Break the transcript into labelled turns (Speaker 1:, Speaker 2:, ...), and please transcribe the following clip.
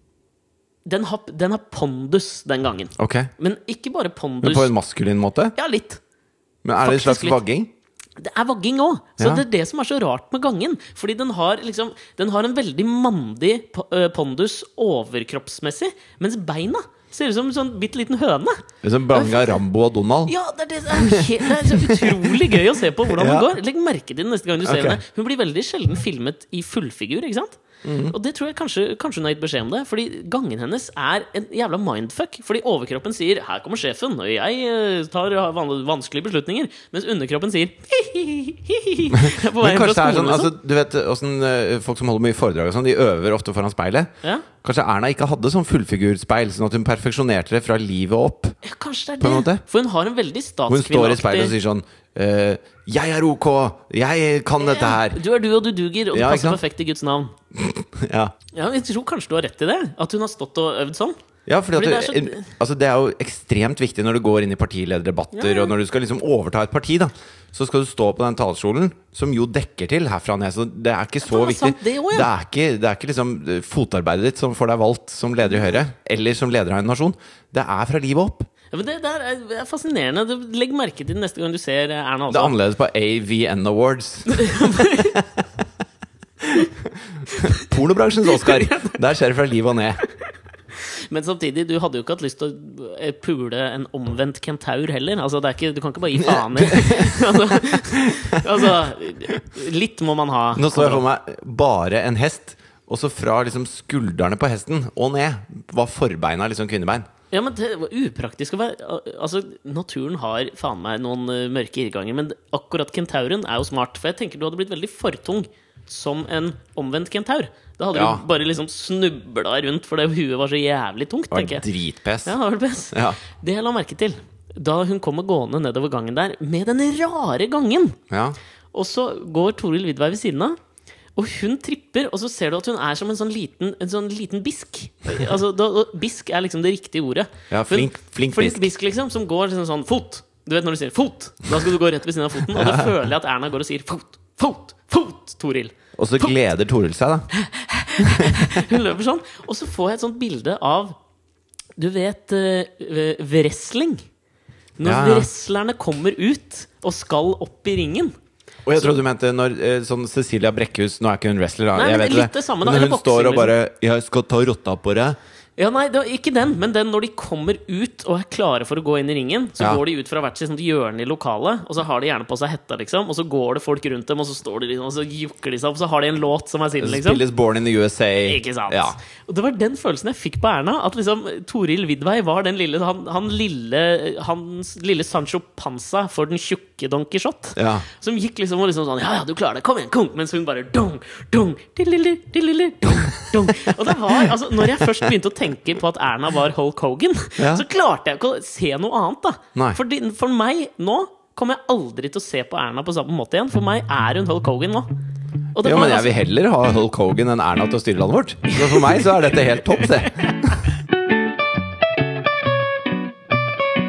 Speaker 1: Den har, den har pondus den gangen.
Speaker 2: Ok,
Speaker 1: Men ikke bare pondus.
Speaker 2: men på en maskulin måte?
Speaker 1: Ja, litt.
Speaker 2: Men er det en
Speaker 1: Faktisk
Speaker 2: slags
Speaker 1: litt.
Speaker 2: vagging?
Speaker 1: Det er vagging òg. Så
Speaker 2: Ja.
Speaker 1: det er det som er så rart med gangen. Fordi den har, liksom, den har en veldig mandig po- øh, pondus overkroppsmessig, mens beina ser ut som en sånn bitte liten høne.
Speaker 2: Liksom blanding av Rambo og Donald?
Speaker 1: Ja, det er, det, det, er he- det er så utrolig gøy å se på hvordan
Speaker 2: Ja.
Speaker 1: hun går. Legg merke til det neste gang du ser
Speaker 2: Ok.
Speaker 1: henne. Hun blir veldig sjelden filmet i fullfigur, ikke sant?
Speaker 2: Mhm.
Speaker 1: Og det tror jeg kanskje, kanskje hun har gitt beskjed om det. Fordi gangen hennes er en jævla mindfuck. Fordi overkroppen sier 'her kommer sjefen', og jeg eh, tar van- vanskelige beslutninger. Mens underkroppen sier «Hihihihi». Jeg er på vei
Speaker 2: Men
Speaker 1: hjem fra
Speaker 2: kanskje det er
Speaker 1: skolen,
Speaker 2: sånn, altså,
Speaker 1: liksom.
Speaker 2: du vet hvordan eh, folk som holder mye foredrag og sånn, de øver ofte foran speilet.
Speaker 1: Ja.
Speaker 2: Kanskje Erna ikke hadde sånn fullfigurspeil, sånn at hun perfeksjonerte det fra livet opp.
Speaker 1: Ja, kanskje det
Speaker 2: på en
Speaker 1: er det.
Speaker 2: måte.
Speaker 1: For hun har en veldig
Speaker 2: Hun står i speilet og
Speaker 1: statskvinneaktig
Speaker 2: sier sånn eh, Jeg er ok! Jeg kan dette her!
Speaker 1: Du er du, og du duger, og du
Speaker 2: Ja, ikke
Speaker 1: passer
Speaker 2: sant?
Speaker 1: perfekt i Guds navn.
Speaker 2: Ja,
Speaker 1: Ja, jeg tror kanskje du har rett i det. At hun har stått og øvd sånn.
Speaker 2: ja fordi
Speaker 1: Fordi
Speaker 2: at
Speaker 1: det
Speaker 2: du,
Speaker 1: er så-
Speaker 2: en- altså, det er jo ekstremt viktig når du går inn i partilederdebatter,
Speaker 1: Ja, ja.
Speaker 2: og når du skal liksom overta et parti, da. Så skal du stå på den talerstolen, som jo dekker til herfra og ned. Så det er ikke så
Speaker 1: faen, det er
Speaker 2: viktig.
Speaker 1: sant det også, ja.
Speaker 2: det, er ikke, det er ikke liksom eh, fotarbeidet ditt som får deg valgt som leder i Høyre, eller som leder av en nasjon. Det er fra livet opp.
Speaker 1: Ja, men det, det er det er fascinerende. Du- Legg merke til det neste gang du ser eh, Erna
Speaker 2: Det er
Speaker 1: også.
Speaker 2: annerledes på AVN Awards. Pornobransjens Oscar. Der skjer det fra livet og ned.
Speaker 1: Men samtidig, du hadde jo ikke hatt lyst til å eh, pule en omvendt kentaur heller. Altså, det er ikke, du kan ikke bare gi faen i altså, altså, litt må man ha.
Speaker 2: Nå så jeg for meg bare en hest, og så fra liksom skuldrene på hesten og ned var forbeina liksom kvinnebein.
Speaker 1: Ja, men det var upraktisk å være al- Altså, naturen har faen meg noen eh, mørke irrganger, men akkurat kentauren er jo smart. For jeg tenker du hadde blitt veldig fortung som en omvendt kentaur. Da hadde
Speaker 2: Ja.
Speaker 1: du bare liksom snubla rundt fordi huet var så jævlig tungt,
Speaker 2: Det var
Speaker 1: tenker jeg.
Speaker 2: dritpest.
Speaker 1: Ja, det var det best.
Speaker 2: Ja.
Speaker 1: Det jeg la merke til, da hun kommer gående nedover gangen der, med den rare gangen,
Speaker 2: Ja.
Speaker 1: og så går Toril Vidvei ved siden av, Og hun tripper, og så ser du at hun er som en sånn liten, en sånn liten bisk. Altså, da, da, bisk er liksom det riktige ordet.
Speaker 2: Ja, flink-
Speaker 1: Hun-
Speaker 2: flink bisk.
Speaker 1: liksom, som går liksom sånn fot. Du vet når du sier fot, da skal du gå rett ved siden av foten. Og da føler jeg at Erna går og sier fot, fot, fot, Toril.
Speaker 2: Og så gleder Toril seg, da.
Speaker 1: Hun løper sånn. Og så får jeg et sånt bilde av Du vet eh, eh, wrestling. Når
Speaker 2: Ja, ja.
Speaker 1: wrestlerne kommer ut og skal opp i ringen.
Speaker 2: Og jeg trodde du mente når eh, sånn Cecilia Brekkhus Nå er ikke hun wrestler, da.
Speaker 1: Nei,
Speaker 2: jeg
Speaker 1: men
Speaker 2: vet
Speaker 1: litt det samme, da,
Speaker 2: Men
Speaker 1: eller
Speaker 2: hun
Speaker 1: boksing,
Speaker 2: står og
Speaker 1: liksom.
Speaker 2: bare 'Jeg skal ta rotta på deg'.
Speaker 1: Ja, nei, det var ikke den, men den når de kommer ut og er klare for å gå inn i ringen, så
Speaker 2: Ja.
Speaker 1: går de ut fra hvert sitt sånt hjørne i lokalet, og så har de gjerne på seg hetta, liksom, og så går det folk rundt dem, og så står de liksom, og så jukker de seg opp, så har de en låt som er sin, liksom.
Speaker 2: Spilles Born in the USA.
Speaker 1: Ikke sant?
Speaker 2: Ja.
Speaker 1: Og det var den følelsen jeg fikk på Erna, at liksom Toril Vidvei var den lille han, han lille, hans lille Sancho Panza for den tjukke Don Quijote.
Speaker 2: Ja.
Speaker 1: Som gikk liksom og liksom sånn Ja, ja, du klarer det. Kom igjen, kom! Mens hun bare dong, dong, dilili, dilili, dong, dong. Og det var Altså, når jeg først begynte å tenke på at Erna var Hulk Hogan,
Speaker 2: Ja.
Speaker 1: så klarte jeg ikke å se noe annet, da.
Speaker 2: Nei.
Speaker 1: For, for meg nå kommer jeg aldri til å se på Erna på samme måte igjen. For meg er hun Hulk Hogan nå. Og det
Speaker 2: Jo,
Speaker 1: var
Speaker 2: men jeg
Speaker 1: altså-
Speaker 2: vil heller ha Hulk Hogan enn Erna til å styre landet vårt. Så for meg så er dette helt topp, det.